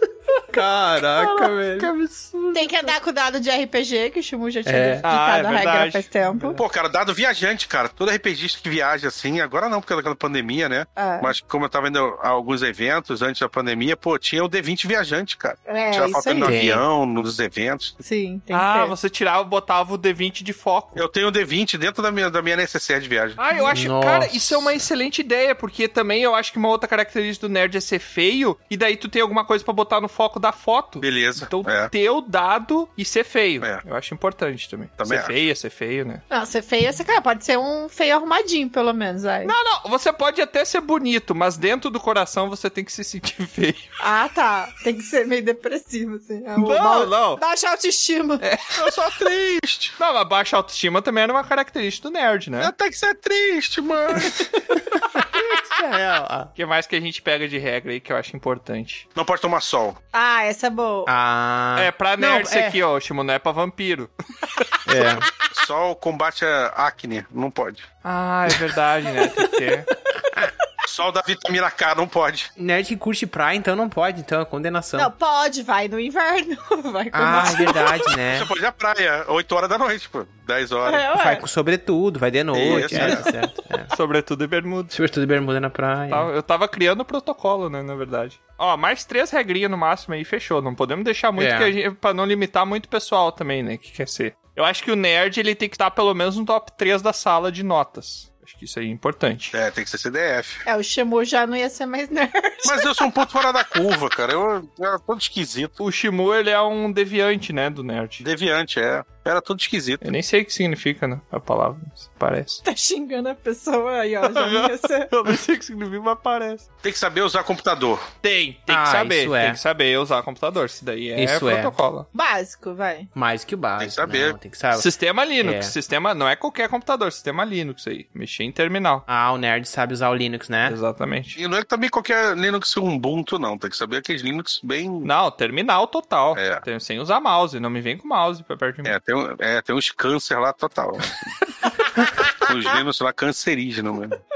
Caraca, velho. Tem que andar com o dado de RPG, que o Shimu já tinha É. ditado Ah, é a regra verdade. faz tempo. Pô, cara, dado viajante, cara. Todo RPGista que viaja assim, agora não, por causa daquela pandemia, né? É. Mas como eu tava indo a alguns eventos antes da pandemia, pô, tinha o D20 viajante, cara. É, Tinha isso aí. faltando no aí. avião, nos eventos. Sim, tem Ah, que ter. você tirava, botava o D20 de foco. Eu tenho o D20 dentro da minha, da minha necessidade de viagem. Ah, eu acho. Nossa. Cara, isso é uma excelente ideia, porque também eu acho que uma outra característica do nerd é ser feio, e daí tu tem alguma coisa pra botar no foco da foto. Beleza. Então, É. ter o dado e ser feio. É. Eu acho importante também. Também ser acho. feio é ser feio, né? Não, ser feio é ser cara. Pode ser um feio arrumadinho, pelo menos. Aí. Não, não, você pode até ser bonito, mas dentro do coração você tem que se sentir feio. Ah, tá. Tem que ser meio depressivo, assim. É um Não, não. É. Baixa a autoestima. Eu sou triste. Não, mas baixa autoestima também era uma característica do nerd, né? Eu tenho que ser triste, mano. É, o que mais que a gente pega de regra aí que eu acho importante? Não pode tomar sol. Ah, essa é boa. Ah. É pra Não, nerds é. aqui, ó, Shimo, não é pra vampiro. É. Sol combate a acne, não pode. Ah, é verdade, né? Tem que ter. Sol da vitamina K, não pode. Nerd que curte praia, então não pode, então é condenação. Não, pode, vai no inverno. Vai com Ah, você. verdade, né? Você pode ir à praia, 8 horas da noite, pô. 10 horas. É, ué. Vai com sobretudo, vai de noite, Isso, é, é. tá certo. Sobretudo e bermuda. Sobretudo e bermuda na praia. Tava- Eu tava criando o protocolo, né, na verdade. Ó, mais três regrinhas no máximo aí, fechou. Não podemos deixar muito, É. que a gente, pra não limitar muito o pessoal também, né, que quer ser. Eu acho que o nerd, ele tem que estar pelo menos no top 3 da sala de notas. Acho que isso aí é importante. É, tem que ser CDF. É, o Shimu já não ia ser mais nerd. Mas eu sou um ponto fora da curva, cara. Eu era todo esquisito. O Shimu, ele é um deviante, né, do nerd. Deviante, é. Era todo esquisito. Eu nem sei o que significa, né, a palavra, mas parece. Tá xingando a pessoa aí, ó. Já não ia ser. Eu não sei o que significa, mas parece. Tem que saber usar computador. Tem, tem Ah, que saber. isso é. Tem que saber usar computador. Isso daí é Isso é. protocolo. Básico, vai. Mais que o básico. Tem que saber. tem que saber. Sistema Linux. É. Sistema não é qualquer computador, sistema Linux aí. Mexer em terminal. Ah, o nerd sabe usar o Linux, né? Exatamente. E não é também qualquer Linux Ubuntu, não. Tem que saber aqueles Linux bem. Não, terminal total. Tem- Sem usar mouse, não me vem com mouse pra perto de mim. É, tem, um- é, tem uns câncer lá total. Os Linux lá cancerígenos mesmo.